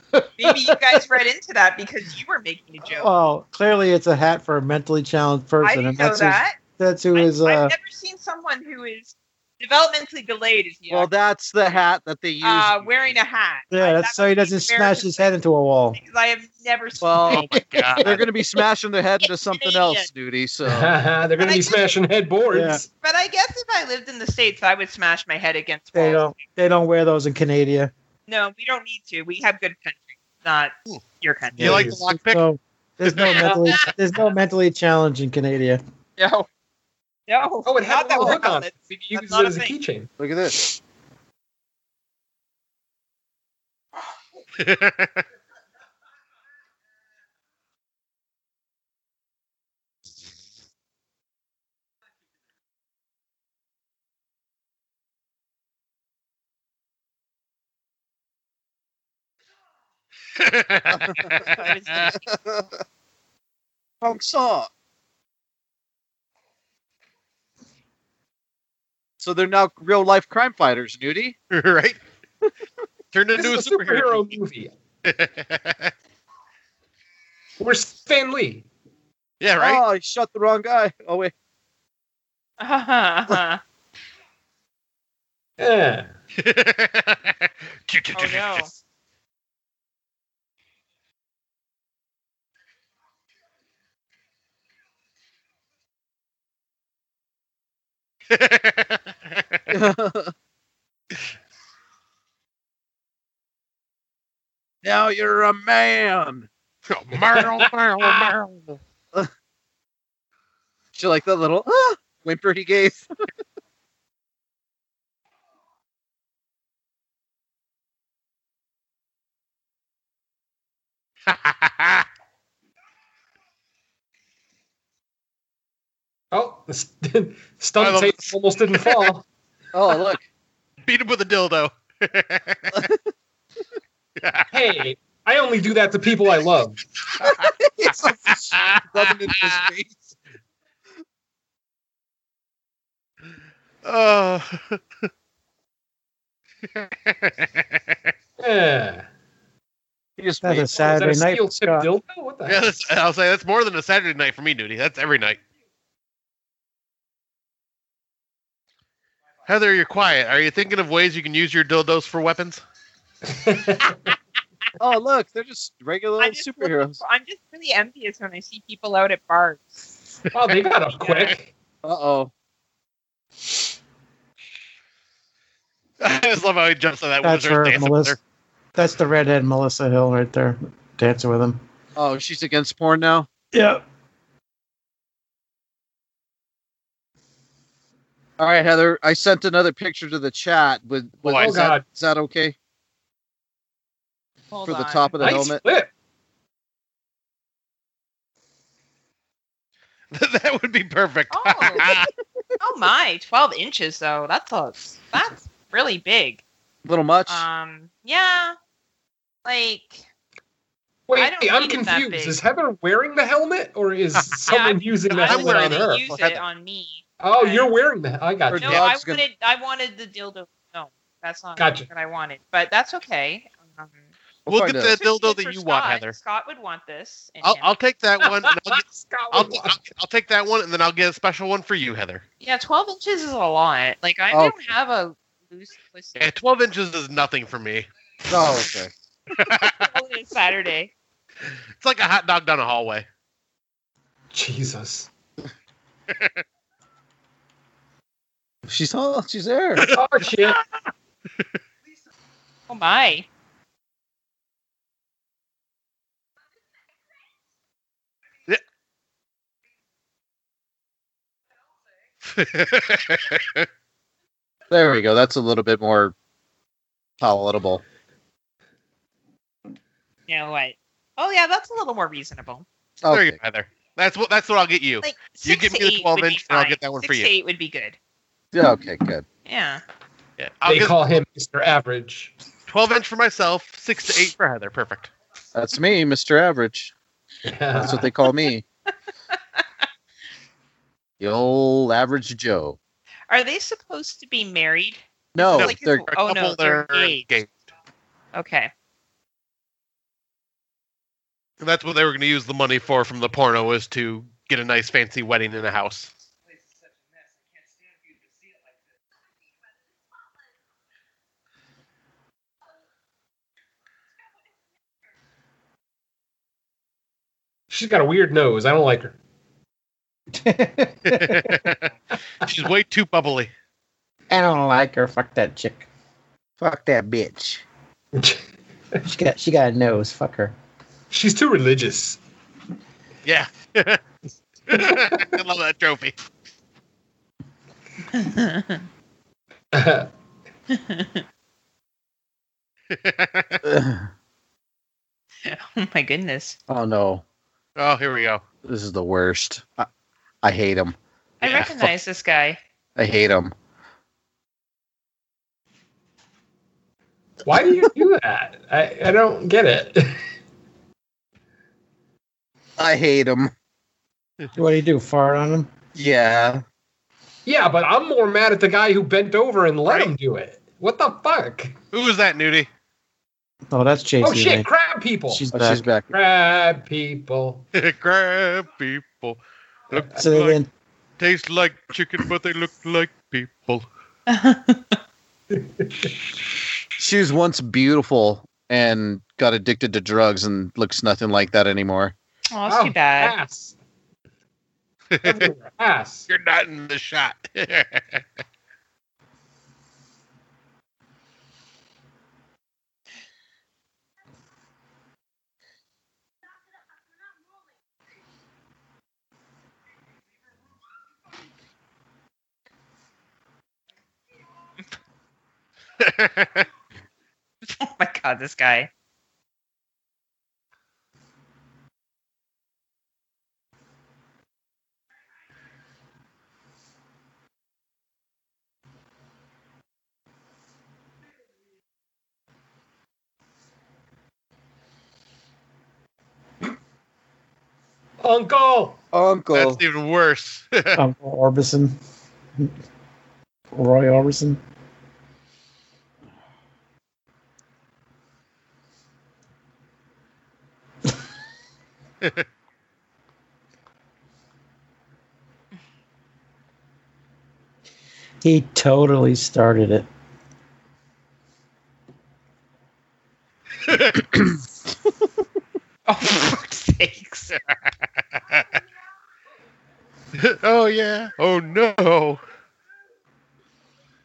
Maybe you guys read into that because you were making a joke. Well, clearly it's a hat for a mentally challenged person, I didn't and know that's who's- that. that's who I, is. I've Uh, never seen someone who is developmentally delayed as you Well, that's the hat that they use. uh, wearing a hat. yeah, that's that so he would be doesn't smash embarrassing his head into a wall. Because I have never seen. well, Oh my they're god! going to be smashing their head into something Canadian. else, Duty. So They're going to be smashing headboards. but I guess if I lived in the states, I would smash my head against They walls. don't. They don't wear those in Canada. No, we don't need to. We have good country, not your country. You like the lockpick? So there's no mentally. There's no mentally challenged in Canada. No. No. Oh, it had not that that look we're on it. helmets. We could use not it a as a thing. keychain. look at this. Punk saw. So they're now real life crime fighters, Nudie. right? Turned This into a is a superhero superhero. movie. We're Stan Lee. yeah, right. Oh, he shot the wrong guy. Oh wait, Yeah. oh no. now you're a man. Oh, Marl, Marl, Marl. Did you like that little ah, whimper he gave? Oh, the st- stunt love tape this. almost didn't fall. Oh look, Beat him with a dildo. hey, I only do that to people I love. It's like just rubbing it in his face. oh. Yeah. He just That's a waves. Is that Saturday a night. steel tip Scott. dildo? What the Yeah, heck? that's, I'll say that's more than a Saturday night for me, duty. That's every night. Heather, you're quiet. Are you thinking of ways you can use your dildos for weapons? Oh look, they're just regular I old just superheroes. I'm just really envious when I see people out at bars. Oh, they got up quick. Uh oh. I just love how he jumps on that That's wizard her, dancing with Melissa. That's the redhead Melissa Hill right there, dancing with him. Oh, she's against porn now. Yep. All right, Heather. I sent another picture to the chat. With, with Oh, I is, that, God. is that okay Hold for the on. top of the Nice helmet? flip. that would be perfect. Oh. oh my, 12 inches though. That's a that's really big. little much. Um, yeah. Like I Wait, don't I'm think it's that confused. big. Is Heather wearing the helmet, or is someone using I'm the I'm helmet gonna on wearing her? use Heather. it on me. Oh, I- you're wearing that. I got Or you. No, Yeah, I it's gonna- wanted I wanted the dildo. No, that's not Gotcha. what I wanted. But that's okay. Um, We'll find get out. the dildo good that for you want, Scott. Heather. Scott would want this. and I'll, him. I'll take that one. And I'll, get, Scott I'll, would I'll, watch. I'll take that one, and then I'll get a special one for you, Heather. yeah, 12 inches is a lot. Like I Oh. don't have a loose. loose Yeah, twelve inches is nothing for me. oh, okay. on Saturday. It's like a hot dog down a hallway. Jesus. She's oh, she's there. Oh shit. Oh my. There we go. That's a little bit more palatable. You know what? Oh yeah, that's a little more reasonable. There you Okay. go, Heather. That's what. That's what I'll get you. Like You six give to me the eight 12 would be inch and I'll fine. get that one for Six to you. eight would be good. Yeah, okay, good. Yeah. Yeah, I'll They get call him Mr. Average. twelve inch for myself, six to eight for Heather. Perfect. That's me, Mr. Average. That's what they call me. the old average Joe. Are they supposed to be married? No, No. Like, they're There are a Oh, no, couple that they're are engaged. Okay. And that's what they were going to use the money for from the porno was to get a nice fancy wedding in a house. She's got a weird nose. I don't like her. She's way too bubbly. I don't like her. Fuck that chick. fuck that bitch. She got she got a nose. Fuck her. She's too religious. Yeah. I love that trophy. Heather Ugh. oh my goodness. oh no, Oh, here we go. this is the worst. I, I hate him. I Yeah, recognize this guy. I hate him. Why do you do that? I, I don't get it. I hate him. What do you do? Fart on him? Yeah. yeah, but I'm more mad at the guy who bent over and let him do it. What the fuck? Who was that, Nudie? Oh, that's JC. Oh shit, Lane. crab people. She's Oh, back. she's back. crab people. Crab people. Look so they like, didn't. taste like chicken, but they look like people. She was once beautiful and got addicted to drugs and looks nothing like that anymore. Oh, it's too bad. Ass. Everywhere, ass. You're not in the shot. Oh my god, this guy. Uncle. Uncle. That's even worse. Uncle Orbison. Um, Roy Orbison. he totally started it. Oh, for fuck's sakes. oh yeah. Oh no.